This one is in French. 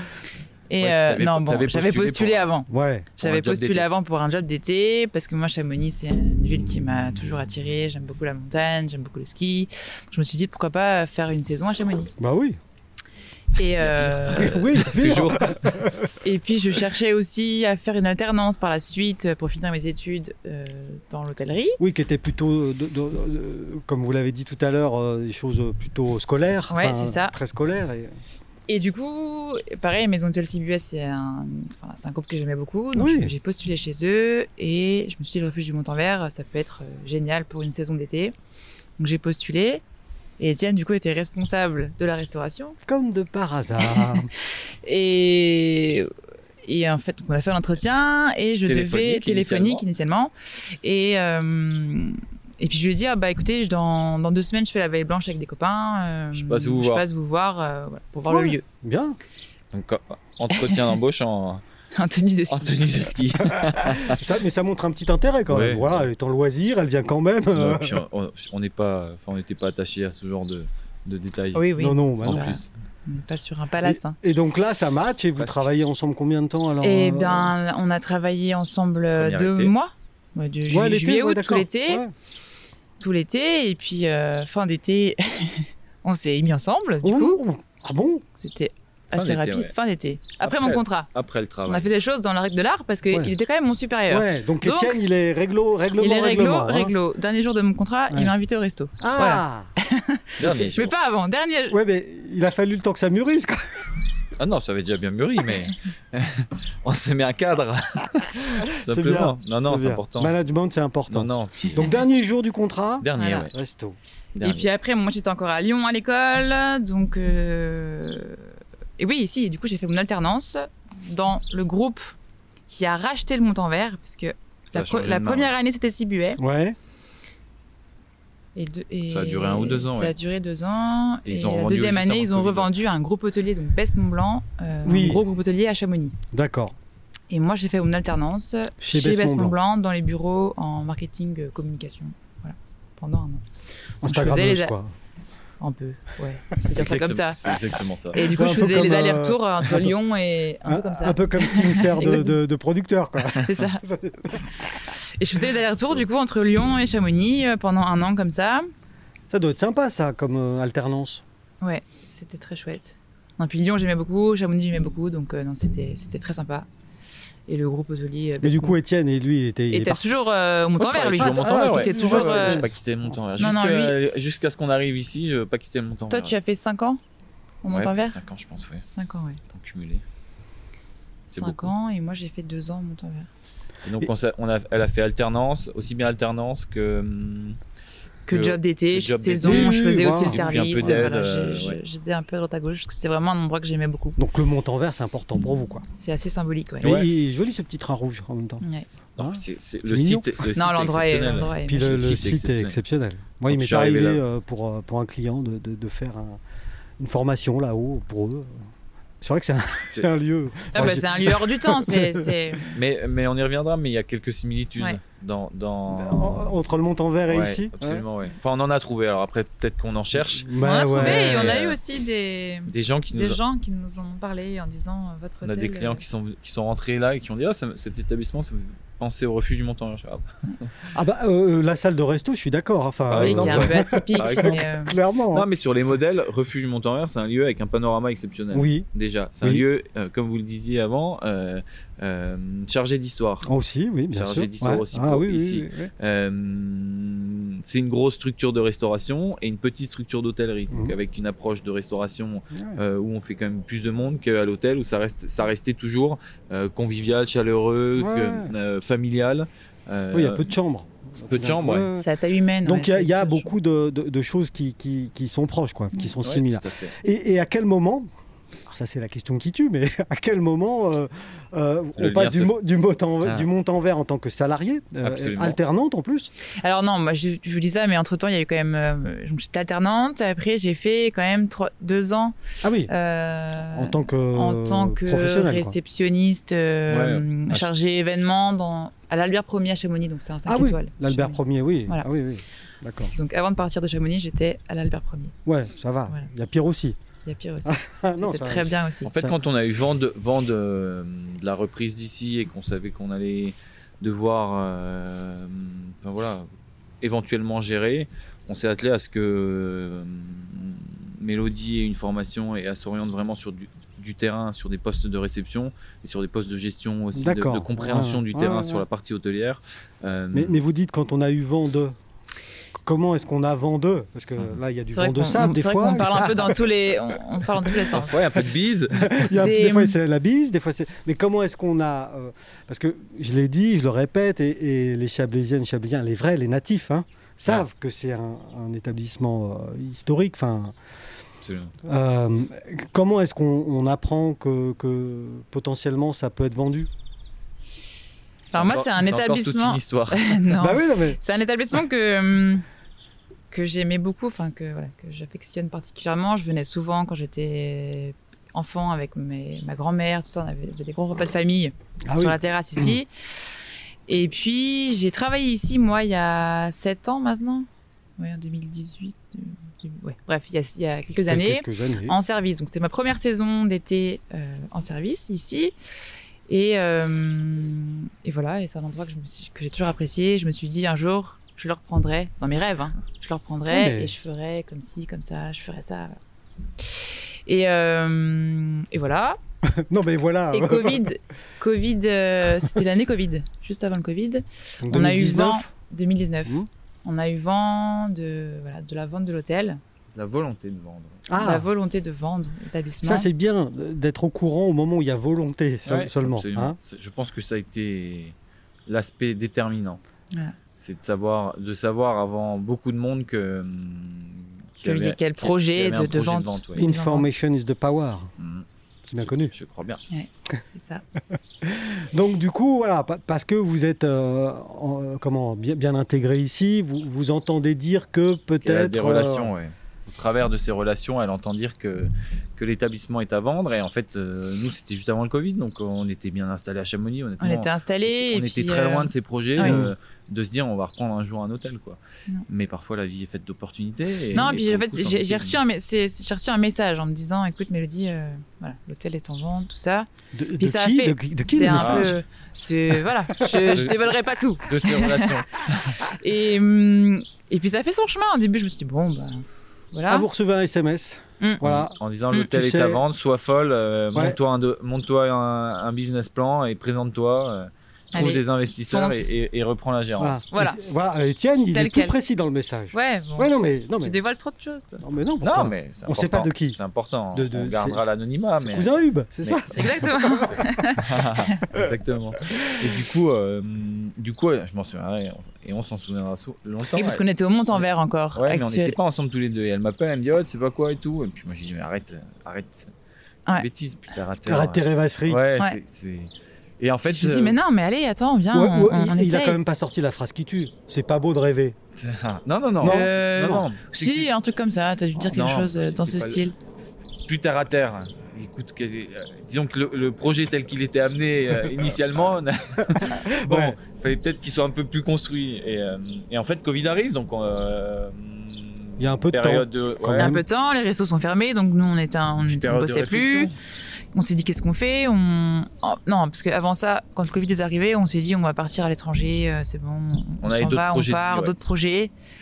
Et Ouais, euh, t'avais- non, bon, t'avais j'avais postulé postulé pour- avant. Ouais. Pour un J'avais job postulé d'été. avant pour un job d'été parce que moi, Chamonix, c'est une ville qui m'a toujours attirée. J'aime beaucoup la montagne, j'aime beaucoup le ski. Je me suis dit pourquoi pas faire une saison à Chamonix. Bah oui. Et, euh, oui, Toujours. et puis, je cherchais aussi à faire une alternance par la suite pour finir mes études euh, dans l'hôtellerie. Oui, qui était plutôt, euh, de- de- de- comme vous l'avez dit tout à l'heure, euh, des choses plutôt scolaires. Ouais, enfin, c'est ça. Très scolaires. Et... Et du coup, pareil, Maison Hôtel Cibuès, c'est un, enfin, c'est un couple que j'aimais beaucoup. Donc Oui. j'ai- j'ai postulé chez eux et je me suis dit, le refuge du Mont-en-Vert, ça peut être euh, génial pour une saison d'été. Donc j'ai postulé. Et Étienne, du coup, était responsable de la restauration. Comme de par hasard. Et, et en fait, donc, on a fait un entretien et je devais Téléphonique, téléphonique initialement. Et, euh, et puis je lui ai dit, ah, bah écoutez, je- dans, dans deux semaines, je fais la veille blanche avec des copains. euh, Je passe vous voir. passe vous voir euh, voilà, pour voir Ouais. le lieu. Bien. Donc, euh, entretien d'embauche en, En tenue de ski. en tenue de ski. Ça, mais ça montre un petit intérêt quand même. Ouais. Voilà, elle est en loisir, elle vient quand même. Euh, Non, puis on- on- on n'est pas, enfin, on n'était pas attaché à ce genre de, de détails. Oui, oui. Non, non, bah En non. plus, On n'est pas sur un palace. hein. Et donc là, ça match et vous Parce que- travaillez ensemble combien de temps alors Eh euh, bien, on a travaillé ensemble euh, Premier deux été. mois. Ouais, De ju- ouais, l'été, juillet, ouais, août, tout d'accord. l'été. Ouais. Tout l'été. Et puis, euh, fin d'été, on s'est mis ensemble. Du Oh, coup, oh, Ah bon c'était Fin assez d'été, rapide. ouais. Fin d'été. Après, Après, mon contrat. après le On a travail. fait des choses dans la règle de l'art parce qu'il Ouais. était quand même mon supérieur. Ouais, donc Donc, Étienne, il est réglo, règlement, Il est réglo, règlement, hein. réglo. Dernier jour de mon contrat, Ouais. il m'a invité au resto. Ah Dernier Mais jour. pas avant, dernier jour. Ouais, mais il a fallu le temps que ça mûrisse. quoi. Ah non, ça avait déjà bien mûri, mais on se met un cadre. Simplement. Non, non, c'est bien. important. Management, c'est important. Non, non. puis- Donc dernier jour du contrat, Dernier, Voilà. ouais. resto. Dernier. Et puis après, moi j'étais encore à Lyon à l'école, donc. euh, Et oui, si, du coup j'ai fait mon alternance dans le groupe qui a racheté le Mont-en-Vert, parce que Ça la, a changé pre- la de main, première ouais. année c'était Sibuet. Ouais. Et de- et- Ça a duré un ou deux ans, Ça a ouais. duré deux ans. Et Et, ils ont la revendu deuxième juste année, avant ils le ont Covid. hein. revendu un groupe hôtelier, donc Best Mont Blanc, euh, Oui. un gros groupe hôtelier à Chamonix. D'accord. Et moi j'ai fait mon alternance Chez chez, Best Best, Mont Mont Blanc, dans les bureaux en marketing euh, communication. Voilà, pendant un an. Instagrammeuse, les a- quoi. Un peu, ouais. C'est dire ça Exactement- comme ça. C'est exactement ça. Et du coup, Un je peu faisais comme, les euh, Hein allers-retours entre Lyon et un, peu comme ça. ce qui me sert de, de- de producteur, quoi. C'est ça. Et je faisais les allers-retours du coup entre Lyon et Chamonix euh, pendant un an comme ça. Ça doit être sympa, ça, comme euh, alternance. Ouais, c'était très chouette. Non, puis Lyon j'aimais beaucoup, Chamonix j'aimais beaucoup, donc euh, non c'était c'était très sympa. Et le groupe hôtelier. euh, Mais du Bescon. coup, Étienne et lui, il était. il et est t'as parti. toujours euh, au montant Moi, je vert lui. travaille toujours au Mont-en-Vert, Ah, ouais. ok, T'es toujours, ouais, ouais. euh, Je n'ai pas quitté mon temps. Non, non, Jusqu'à jusqu'à ce qu'on arrive ici, je n'ai pas quitté mon temps. Toi tu as fait 5 ans au montant vert 5 ans, je pense, oui. 5 ans, ouais. En cumulé. C'est 5 beaucoup. ans et moi j'ai fait 2 ans au montant vert. Et donc, on s'est- on a, elle a fait alternance, aussi bien alternance que. hum, que que- job d'été, que job saison, d'été. Oui, je faisais oui, aussi voilà. le Et puis un peu service. d'aide, voilà, euh, j'ai- j'ai- ouais. J'aidais un peu à droite à gauche parce que c'est vraiment un endroit que j'aimais beaucoup. Donc le montant vert, c'est important pour vous, quoi. C'est assez symbolique, ouais. Mais Ouais. il est joli ce petit train rouge en même temps. Ouais. non, Hein c'est- c'est- C'est le mignon. site est- le site Non, est l'endroit est, exceptionnel. l'endroit est- Puis le, Le le site est site est exceptionnel. exceptionnel. Moi, Quand il je m'est suis arrivé arrivé là- euh, pour, euh, pour un client de, de- de faire un- une formation là-haut pour eux. C'est vrai que c'est un, c'est un lieu. Ah Enfin, bah, j'ai- c'est un lieu hors du temps. C'est, c'est- Mais, mais on y reviendra, mais il y a quelques similitudes Ouais. dans. dans... en- Entre le montant vert Ouais, et Bah, ici Absolument, ouais. Enfin, on en a trouvé, alors après, peut-être qu'on en cherche. Ouais, on a trouvé ouais. et on a Bah, ouais. eu aussi des, Des gens qui des nous. gens qui nous en ont parlé en disant euh, votre On a des hôtel, clients euh, qui sont, qui sont rentrés là et qui ont dit Ah, ça me- cet établissement, ça me fait penser au refuge du montant. Ah bah euh, la salle de resto, je suis d'accord. Enfin, Par euh, oui, qui est exemple. un peu atypique. Par exemple. mais, euh, clairement. Non, hein. mais sur les modèles, Refuge Montant-Vert, c'est un lieu avec un panorama exceptionnel. Oui, Déjà, c'est un Oui. lieu, euh, comme vous le disiez avant, euh, euh, chargé d'histoire. aussi, oui, bien Chargé sûr. d'histoire aussi Ah pour oui, oui, ici. oui, oui. Euh, c'est une grosse structure de restauration et une petite structure d'hôtellerie, donc Mhm. avec une approche de restauration Ah Ouais. euh, où on fait quand même plus de monde qu'à l'hôtel, où ça, reste, ça restait toujours euh, convivial, chaleureux, Ouais. que- euh, familial. Euh, Oui, il y a peu de chambres. peu de chambres, ouais. c'est à taille humaine. Donc ouais, il y a- c'est il y a, quelque chose. beaucoup de, de- de choses qui, qui- qui sont proches, quoi, Mm. qui sont ouais, similaires. tout à fait. Et, et à quel moment alors ça c'est la question qui tue, mais à quel moment euh, euh, Le on passe lien du, se- mot- du, mot en, Ah. du montant vert en tant que salarié, euh, Absolument. alternante en plus Alors non, moi, je, je vous dis ça, mais entre temps, il y a eu quand même. euh, donc, j'étais alternante. Après, j'ai fait quand même trois, deux ans. Ah oui, euh, en tant que, en tant que professionnel. quoi. réceptionniste euh, Ouais. chargé événement dans, à l'Albert 1er à Chamonix, donc c'est un 5 Ah oui, étoiles. l'Albert Chamonix. 1er, oui. Voilà. Ah oui, oui. D'accord. Donc avant de partir de Chamonix, j'étais à l'Albert 1er. Ouais, ça va. Voilà. Il y a pire aussi. Il y a pire aussi. Ah, C'était ça- très bien aussi. En fait, Ça- quand on a eu vent de, vent de, de la reprise d'ici et qu'on savait qu'on allait devoir euh, enfin, voilà, éventuellement gérer, on s'est attelé à ce que euh, Mélodie et une formation et elle s'oriente vraiment sur du, du terrain, sur des postes de réception et sur des postes de gestion aussi, de, D'accord. de compréhension Ouais, du ouais, terrain ouais. sur la partie hôtelière. Euh, Mais, mais vous dites quand on a eu vent de. Comment est-ce qu'on a vent de Parce que Mhm. là, il y a du Hmm. C'est vent vrai de qu'on sable, des c'est vrai fois. qu'on parle un peu dans tous les, on, on parle dans tous les sens. Ouais, un peu de bise. Il y a- C'est- euh, des fois, c'est la bise, des fois, c'est. Mais comment est-ce qu'on a. euh, Parce que je l'ai dit, je le répète, et, et les Chablaisiennes, Chablaisiens, les vrais, les natifs, hein, savent que c'est un, un établissement euh, historique. Enfin, Absolument. euh, comment est-ce qu'on on apprend que, que potentiellement ça peut être vendu Alors moi, encore- c'est un encore toute établissement. une histoire. Non. Bah oui, non, mais. C'est un établissement que hum, que j'aimais beaucoup, enfin que voilà, que j'affectionne particulièrement. Je venais souvent quand j'étais enfant avec mes, ma grand-mère, tout ça. On avait, on faisait des gros repas de famille Ah sur oui. la terrasse ici. Et puis j'ai travaillé ici moi il y a 7 ans maintenant, ouais en 2018, euh, ouais, bref il y a, il y a quelques années Quelques années. en service. Donc c'était ma première saison d'été euh, en service ici. Et, euh, et voilà, et c'est un endroit que je me suis- que j'ai toujours apprécié. Je me suis dit un jour, je le reprendrai dans mes rêves. hein. je le reprendrai Ouais, mais- et je ferai comme ci, comme ça, je ferai ça. Et, euh, et voilà. Non, mais voilà. Et Covid, Covid euh, c'était l'année Covid, juste avant le Covid, Donc, on a eu 2019, vent. 2019. Mhm. On a eu vent de, voilà, de la vente de l'hôtel, La volonté de vendre. Ah, la volonté de vendre l'établissement. ça c'est bien d'être au courant au moment où il y a volonté seul- Ouais, seulement. absolument. hein. C'est- je pense que ça a été l'aspect déterminant. Voilà. C'est de savoir, de savoir avant beaucoup de monde que hum, qu'il Qu'il y a quel qu'il- projet qu'il y avait un de- de vente. ouais. Et- Information is the power, Hum, c'est bien je- connu. Je crois bien. C'est ça. Donc du coup, voilà, pa- parce que vous êtes euh, en- comment bien, bien intégré ici, vous, vous entendez dire Qu'elle que a peut-être des euh, relations, ouais. Au travers de ces relations, elle entend dire que, que l'établissement est à vendre. Et en fait, euh, nous, c'était juste avant le Covid, donc on était bien installé à Chamonix. On Honnêtement, était installés. on et était puis, très euh, loin de ces projets, ouais. euh, de se dire on va reprendre un jour un hôtel, quoi. Non. Mais parfois, la vie est faite d'opportunités. et- Non, puis pour le en fait, coup, ça j'ai nous j'ai fait reçu, un, mais- c'est- c'est- j'ai reçu un message en me disant écoute, Mélodie, euh, voilà, l'hôtel est en vente, tout ça. euh, de, de Puis ça a qui, fait- de, qui- de qui C'est le un message peu. c'est- Voilà, je, je dévoilerai pas tout. de ces relations. Et, hum, et puis ça a fait son chemin. Au début, je me suis dit bon, bah, voilà. Ah, vous recevez un SMS, Mm. voilà. En disant Mm. l'hôtel Tu est sais- à vendre, sois folle, euh, Ouais. monte-toi un, de- monte-toi un- un business plan et présente-toi, euh, trouve Allez, des investisseurs fonce. et, et- et reprends la Voilà. gérance. Voilà. Et- voilà, Étienne, il Tel est plus quel. précis dans le message. Ouais, bon, Ouais, non mais non tu mais dévoiles trop de choses, toi. non mais non, Non, pourquoi mais c'est On sait important, pas de qui. C'est important. De- de- on gardera c'est- l'anonymat. C'est mais- cousin Hub, c'est mais- ça Exactement. Exactement. Et du coup, euh, du coup, je m'en souviendrai on- et on s'en souviendra sou- longtemps. Oui, parce Et- qu'on était au mont en vert encore. Ouais, mais on actuel. n'était pas ensemble tous les deux. Et elle m'appelle, elle me dit, oh, c'est pas quoi et tout. Et puis moi, j'ai dit, mais arrête, arrête. Ouais. Bêtise, putain, raté. Arrête tes rêvasseries. Ouais, Ouais. c'est- c'est. Et en fait, euh, Je me suis dit, mais non, mais allez, attends, viens, euh, Ouais, on, ouais, on, il, on il a essaye. quand même pas sorti la phrase qui tue. C'est pas beau de rêver. non, non, non. Non. Euh, Non, non. Si, un truc comme ça, t'as dû dire quelque Non, chose euh, c'était dans ce pas le- style. plus terre à terre. Écoute, que- euh, disons que le, le projet tel qu'il était amené euh, initialement, on a- bon, Ouais. fallait peut-être qu'il soit un peu plus construit. Et, euh, et en fait, Covid arrive, donc euh, Il y a un peu de période de quand ouais, même. un peu de temps, les restos sont fermés, donc nous on était, un- on, on période de bossait plus. réflexion. On s'est dit qu'est-ce qu'on fait on... oh, Non, parce qu'avant ça, quand le Covid est arrivé, on s'est dit on va partir à l'étranger, euh, c'est bon, on, On avait s'en d'autres va, on projets de vie, part, ouais. d'autres projets.